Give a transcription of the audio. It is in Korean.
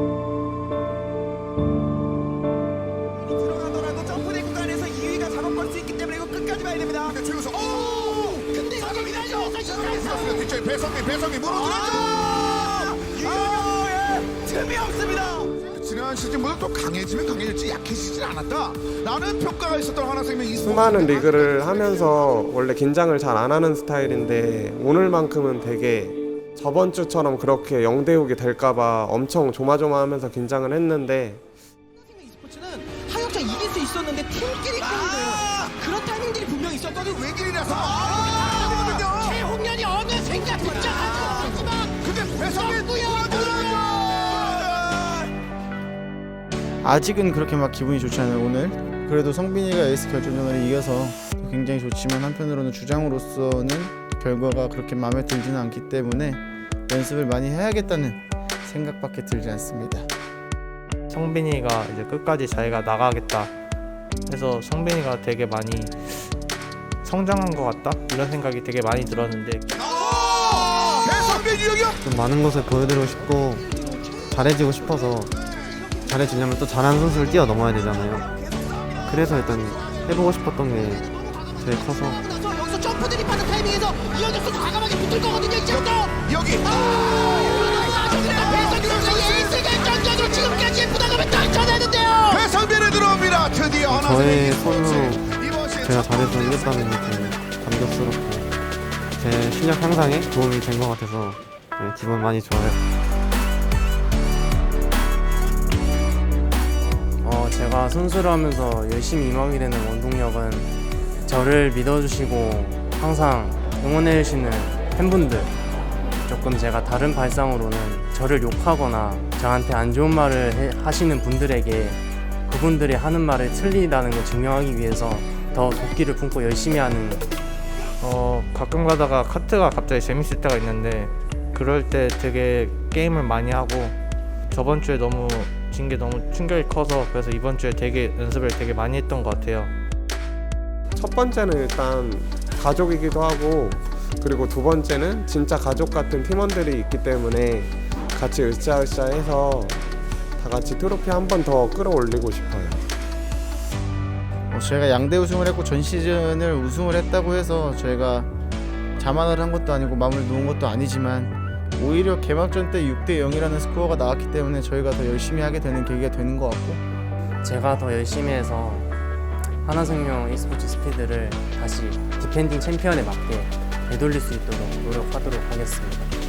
들어가더라도 점프대 구간에서 2위가 작업할 수 있기 때문에 이거 끝까지 봐야 됩니다. 근데 최우수 오! 근데 작업이 나죠. 뒷쪽에 배성민 배성민 무너지죠. 유효의 틈이 없습니다. 지난 시즌보다 또 강해지면 강해질지 약해지진 않았다. 라는 평가가 있었던 하나생명 이 수많은 리그를 하면서 원래 긴장을 잘 안 하는 스타일인데 오늘만큼은 되게 저번 주처럼 그렇게 0대 6이 될까봐 엄청 조마조마하면서 긴장을 했는데 스포츠는 하역자 이길 수 있었는데 팀끼리 싸우는 그런 타이밍들이 분명히 있었거든요. 외길이라서 아! 최홍련이 어느샌가 등장 아직은 그렇게 막 기분이 좋지 않아요 오늘. 그래도 성빈이가 에이스 결정전을 이겨서 굉장히 좋지만 한편으로는 주장으로서는 결과가 그렇게 마음에 들지는 않기 때문에 연습을 많이 해야겠다는 생각밖에 들지 않습니다. 성빈이가 이제 끝까지 자기가 나가겠다. 해서 성빈이가 되게 많이 성장한 것 같다 이런 생각이 되게 많이 들었는데 유영혁 좀 많은 것을 보여드리고 싶고 잘해지고 싶어서 잘해지려면 또 잘하는 선수를 뛰어넘어야 되잖아요. 그래서 일단 해보고 싶었던 게 제일 커서. 그래서 여기서 점프 드립하는 타이밍에서 이현혁 선수 과감하게 붙을 거거든요. 이제부터. 여기. 아, 들어옵니다. 드디어 하나생명이 저의 손으로 제가 첫 잘해서 이겼다는 게 되게 감격스럽고 제 실력 향상에 도움이 된 것 같아서 네, 기분 많이 좋아요 제가 선수를 하면서 열심히 임하게 되는 원동력은 저를 믿어주시고 항상 응원해 주시는 팬분들 조금 제가 다른 발상으로는 저를 욕하거나 저한테 안 좋은 말을 해- 하시는 분들에게 그분들이 하는 말을 틀리다는 걸 증명하기 위해서 더 도끼를 품고 열심히 하는 어 가끔 가다가 카트가 갑자기 재밌을 때가 있는데 그럴 때 되게 게임을 많이 하고 저번 주에 너무 진게 너무 충격이 커서 그래서 이번 주에 되게 연습을 되게 많이 했던 것 같아요. 첫 번째는 일단 가족이기도 하고 그리고 두 번째는 진짜 가족 같은 팀원들이 있기 때문에 같이 으쌰으쌰해서 다 같이 트로피 한 번 더 끌어올리고 싶어요. 어, 저희가 양대 우승을 했고 전 시즌을 우승을 했다고 해서 저희가 자만을 한 것도 아니고 마음을 놓은 것도 아니지만 오히려 개막전 때 6대 0이라는 스코어가 나왔기 때문에 저희가 더 열심히 하게 되는 계기가 되는 것 같고 제가 더 열심히 해서 하나생명 e스포츠 스피드를 다시 디펜딩 챔피언에 맞게 되돌릴 수 있도록 노력하도록 하겠습니다.